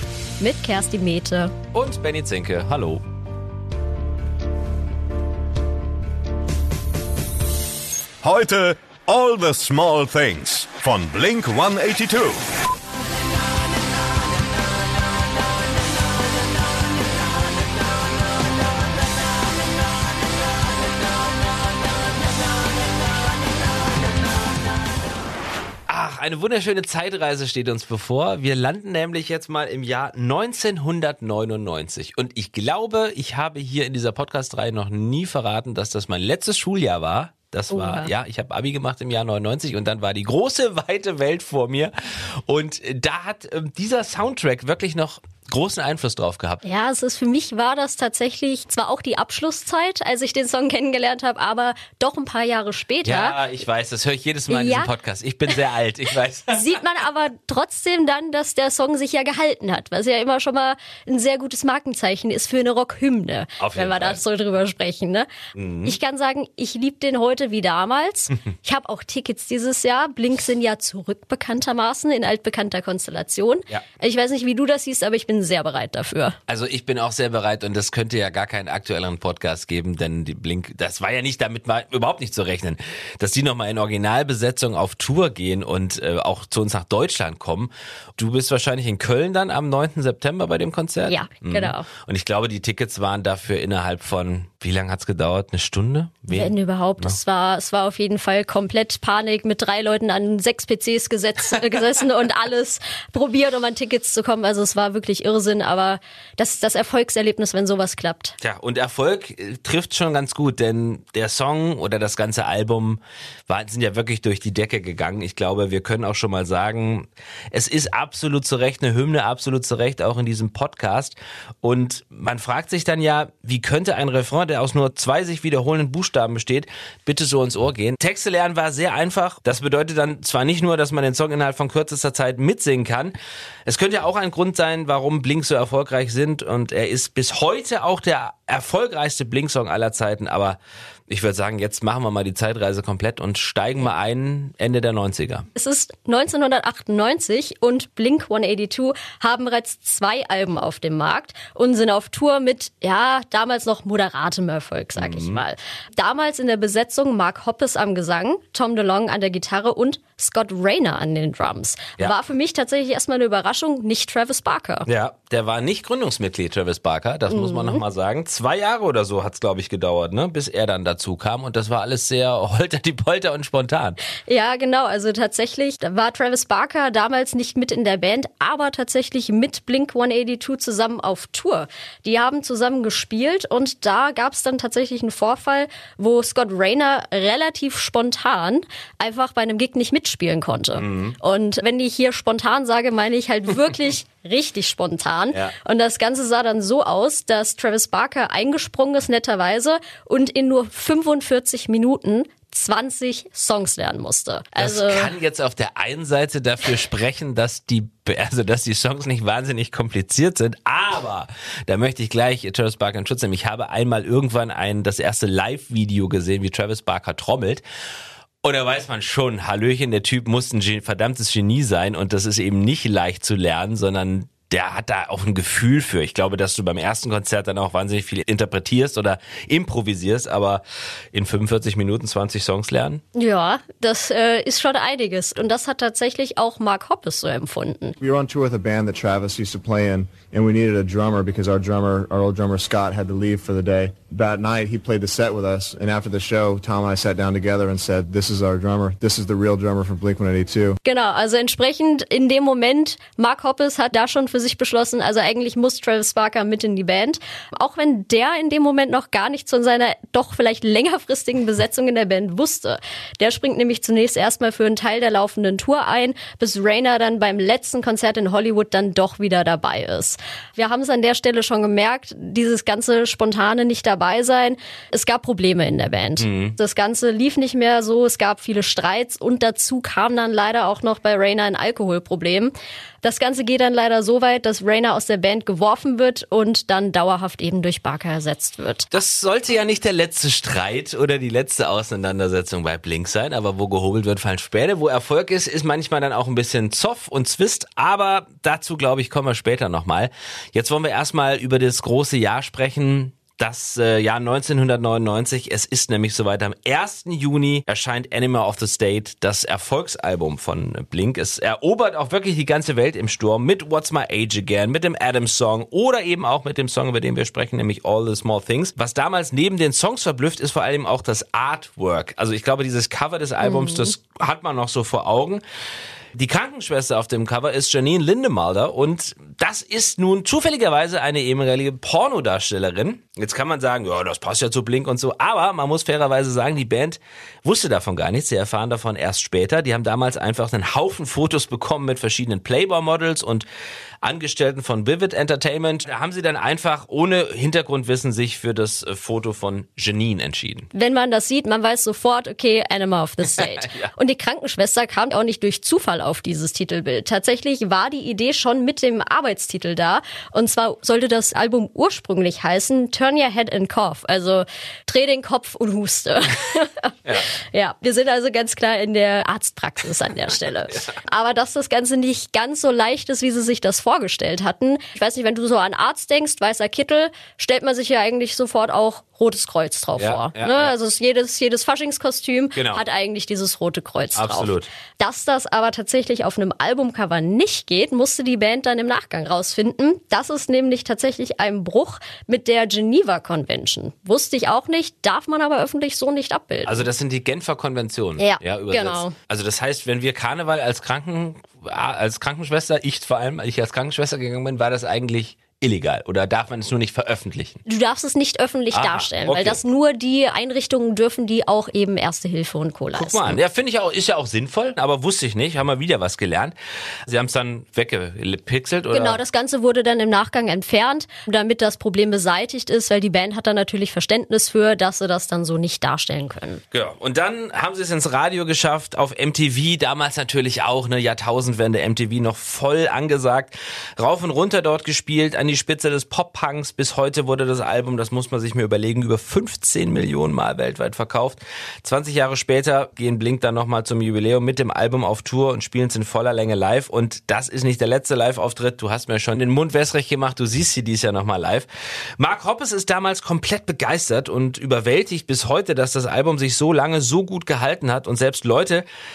Mit Kerstin Mete. Und Benny Zinke. Hallo. Heute All the Small Things von Blink 182. Ach, eine wunderschöne Zeitreise steht uns bevor. Wir landen nämlich jetzt mal im Jahr 1999. Und ich glaube, ich habe hier in dieser Podcast-Reihe noch nie verraten, dass das mein letztes Schuljahr war. Das war, Oha. ja, ich habe Abi gemacht im Jahr 99 und dann war die große, weite Welt vor mir. Und da hat ähm, dieser Soundtrack wirklich noch großen Einfluss drauf gehabt. Ja, es ist für mich war das tatsächlich zwar auch die Abschlusszeit, als ich den Song kennengelernt habe, aber doch ein paar Jahre später. Ja, ich weiß, das höre ich jedes Mal in Ja. diesem Podcast. Ich bin sehr alt, ich weiß. Sieht man aber trotzdem dann, dass der Song sich ja gehalten hat, was ja immer schon mal ein sehr gutes Markenzeichen ist für eine Rockhymne, wenn wir da. Mhm. so drüber sprechen. Ne? Ich kann sagen, ich liebe den heute wie damals. ich habe auch Tickets dieses Jahr. Blink sind ja zurück bekanntermaßen in altbekannter Konstellation. Ja. Ich weiß nicht, wie du das siehst, aber ich bin sehr bereit dafür. Also ich bin auch sehr bereit und das könnte ja gar keinen aktuelleren Podcast geben, denn die Blink, das war ja nicht damit mal überhaupt nicht zu rechnen, dass die nochmal in Originalbesetzung auf Tour gehen und äh, auch zu uns nach Deutschland kommen. Du bist wahrscheinlich in Köln dann am 9. September bei dem Konzert? Ja, genau. Und ich glaube, die Tickets waren dafür innerhalb von, wie lange hat's gedauert? Eine Stunde? Wen- Wenn überhaupt. Es war, es war auf jeden Fall komplett Panik mit drei Leuten an sechs PCs gesetzt, äh, gesessen und alles probiert, um an Tickets zu kommen. Also es war wirklich Irrsinn, aber das ist das Erfolgserlebnis, wenn sowas klappt. Tja, und Erfolg äh, trifft schon ganz gut, denn der Song oder das ganze Album sind ja wirklich durch die Decke gegangen. Ich glaube, wir können auch schon mal sagen, es ist absolut zu Recht eine Hymne, absolut zu Recht auch in diesem Podcast. Und man fragt sich dann ja, wie könnte ein Refrain, der aus nur zwei sich wiederholenden Buchstaben besteht, bitte so ins Ohr gehen. Texte lernen war sehr einfach. Das bedeutet dann zwar nicht nur, dass man den Song innerhalb von kürzester Zeit mitsingen kann. Es könnte ja auch ein Grund sein, warum Blink so erfolgreich sind. Und er ist bis heute auch der erfolgreichste Blink-Song aller Zeiten. Aber ich würde sagen, jetzt machen wir mal die Zeitreise komplett und steigen mal ein Ende der 90er. Es ist 1998 und Blink 182 haben bereits zwei Alben auf dem Markt und sind auf Tour mit, ja, damals noch moderatem Erfolg, sag ich mal. Damals in der Besetzung Mark Hoppes am Gesang, Tom DeLong an der Gitarre und Scott Rayner an den Drums. Ja. War für mich tatsächlich erstmal eine Überraschung, nicht Travis Barker. Ja, der war nicht Gründungsmitglied, Travis Barker, das muss man nochmal sagen. Zwei Jahre oder so hat's, glaube ich, gedauert, ne, bis er dann dazu kam. Und das war alles sehr holter die Polter und spontan. Ja, genau. Also tatsächlich war Travis Barker damals nicht mit in der Band, aber tatsächlich mit Blink 182 zusammen auf Tour. Die haben zusammen gespielt und da gab es dann tatsächlich einen Vorfall, wo Scott Rayner relativ spontan einfach bei einem Gig nicht mitspielen konnte. Und wenn ich hier spontan sage, meine ich halt wirklich richtig spontan. Ja. Und das Ganze sah dann so aus, dass Travis Barker eingesprungen ist, netterweise, und in nur 45 Minuten 20 Songs lernen musste. Das Also kann jetzt auf der einen Seite dafür sprechen, dass die, also dass die Songs nicht wahnsinnig kompliziert sind, aber da möchte ich gleich Travis Barker in Schutz nehmen. Ich habe einmal irgendwann ein, das erste Live-Video gesehen, wie Travis Barker trommelt. Und da weiß man schon, Hallöchen, der Typ muss ein Gen- verdammtes Genie sein und das ist eben nicht leicht zu lernen, sondern der hat da auch ein Gefühl für. Ich glaube, dass du beim ersten Konzert dann auch wahnsinnig viel interpretierst oder improvisierst, aber in 45 Minuten 20 Songs lernen. ja, das äh, ist schon einiges. Und das hat tatsächlich auch Mark Hoppes so empfunden. We were on tour with a band that Travis used to play in, and we needed a drummer because our drummer, our old drummer Scott, had to leave for the day. That night, he played the set with us, and after the show, Tom and I sat down together and said, "This is our drummer. This is the real drummer from Blink-182." Genau, also entsprechend in dem Moment, Mark Hoppes hat da schon für sich beschlossen, also eigentlich muss Travis Barker mit in die Band. Auch wenn der in dem Moment noch gar nichts von seiner doch vielleicht längerfristigen Besetzung in der Band wusste. Der springt nämlich zunächst erstmal für einen Teil der laufenden Tour ein, bis Rainer dann beim letzten Konzert in Hollywood dann doch wieder dabei ist. Wir haben es an der Stelle schon gemerkt, dieses ganze Spontane nicht dabei sein. Es gab Probleme in der Band. Mhm. Das Ganze lief nicht mehr so, es gab viele Streits und dazu kam dann leider auch noch bei Rainer ein Alkoholproblem. Das Ganze geht dann leider so weit, dass Rainer aus der Band geworfen wird und dann dauerhaft eben durch Barker ersetzt wird. Das sollte ja nicht der letzte Streit oder die letzte Auseinandersetzung bei Blink sein, aber wo gehobelt wird, fallen Späne. Wo Erfolg ist, ist manchmal dann auch ein bisschen Zoff und Zwist, aber dazu glaube ich kommen wir später nochmal. Jetzt wollen wir erstmal über das große Jahr sprechen das äh, Jahr 1999. Es ist nämlich soweit. Am 1. Juni erscheint Animal of the State, das Erfolgsalbum von Blink. Es erobert auch wirklich die ganze Welt im Sturm mit What's My Age Again, mit dem Adams Song oder eben auch mit dem Song, über den wir sprechen, nämlich All the Small Things. Was damals neben den Songs verblüfft, ist vor allem auch das Artwork. Also ich glaube, dieses Cover des Albums, mhm. das hat man noch so vor Augen. Die Krankenschwester auf dem Cover ist Janine Lindemalder und das ist nun zufälligerweise eine ehemalige Pornodarstellerin. Jetzt kann man sagen, ja, das passt ja zu Blink und so, aber man muss fairerweise sagen, die Band wusste davon gar nichts. Sie erfahren davon erst später. Die haben damals einfach einen Haufen Fotos bekommen mit verschiedenen Playboy-Models und Angestellten von Vivid Entertainment. Da haben sie dann einfach ohne Hintergrundwissen sich für das äh, Foto von Janine entschieden. Wenn man das sieht, man weiß sofort, okay, Animal of the State. ja. Und die Krankenschwester kam auch nicht durch Zufall auf dieses Titelbild. Tatsächlich war die Idee schon mit dem Arbeitstitel da. Und zwar sollte das Album ursprünglich heißen Turn Your Head and Cough. Also dreh den Kopf und huste. ja. ja, wir sind also ganz klar in der Arztpraxis an der Stelle. ja. Aber dass das Ganze nicht ganz so leicht ist, wie sie sich das vorstellen, vorgestellt hatten. Ich weiß nicht, wenn du so an Arzt denkst, weißer Kittel, stellt man sich ja eigentlich sofort auch Rotes Kreuz drauf ja, vor. Ja, ne? ja. Also jedes, jedes Faschingskostüm genau. hat eigentlich dieses Rote Kreuz Absolut. drauf. Dass das aber tatsächlich auf einem Albumcover nicht geht, musste die Band dann im Nachgang rausfinden. Das ist nämlich tatsächlich ein Bruch mit der Geneva Convention. Wusste ich auch nicht, darf man aber öffentlich so nicht abbilden. Also das sind die Genfer Konventionen. Ja, ja übersetzt. genau. Also das heißt, wenn wir Karneval als Kranken als Krankenschwester, ich vor allem, als ich als Krankenschwester gegangen bin, war das eigentlich illegal oder darf man es nur nicht veröffentlichen? Du darfst es nicht öffentlich Aha, darstellen, okay. weil das nur die Einrichtungen dürfen, die auch eben Erste Hilfe und Co. leisten. Guck mal an. Ja, finde ich auch, ist ja auch sinnvoll, aber wusste ich nicht, haben wir wieder was gelernt. Sie haben es dann weggepixelt oder? Genau, das Ganze wurde dann im Nachgang entfernt, damit das Problem beseitigt ist, weil die Band hat dann natürlich Verständnis für, dass sie das dann so nicht darstellen können. Genau. Und dann haben sie es ins Radio geschafft, auf MTV, damals natürlich auch eine Jahrtausendwende, MTV noch voll angesagt, rauf und runter dort gespielt, an die Spitze des Pop-Punks. Bis heute wurde das Album, das muss man sich mir überlegen, über 15 Millionen Mal weltweit verkauft. 20 Jahre später gehen Blink dann nochmal zum Jubiläum mit dem Album auf Tour und spielen es in voller Länge live. Und das ist nicht der letzte Live-Auftritt. Du hast mir schon den Mund wässrig gemacht. Du siehst sie dies Jahr nochmal live. Mark Hoppes ist damals komplett begeistert und überwältigt bis heute, dass das Album sich so lange so gut gehalten hat und selbst Leute,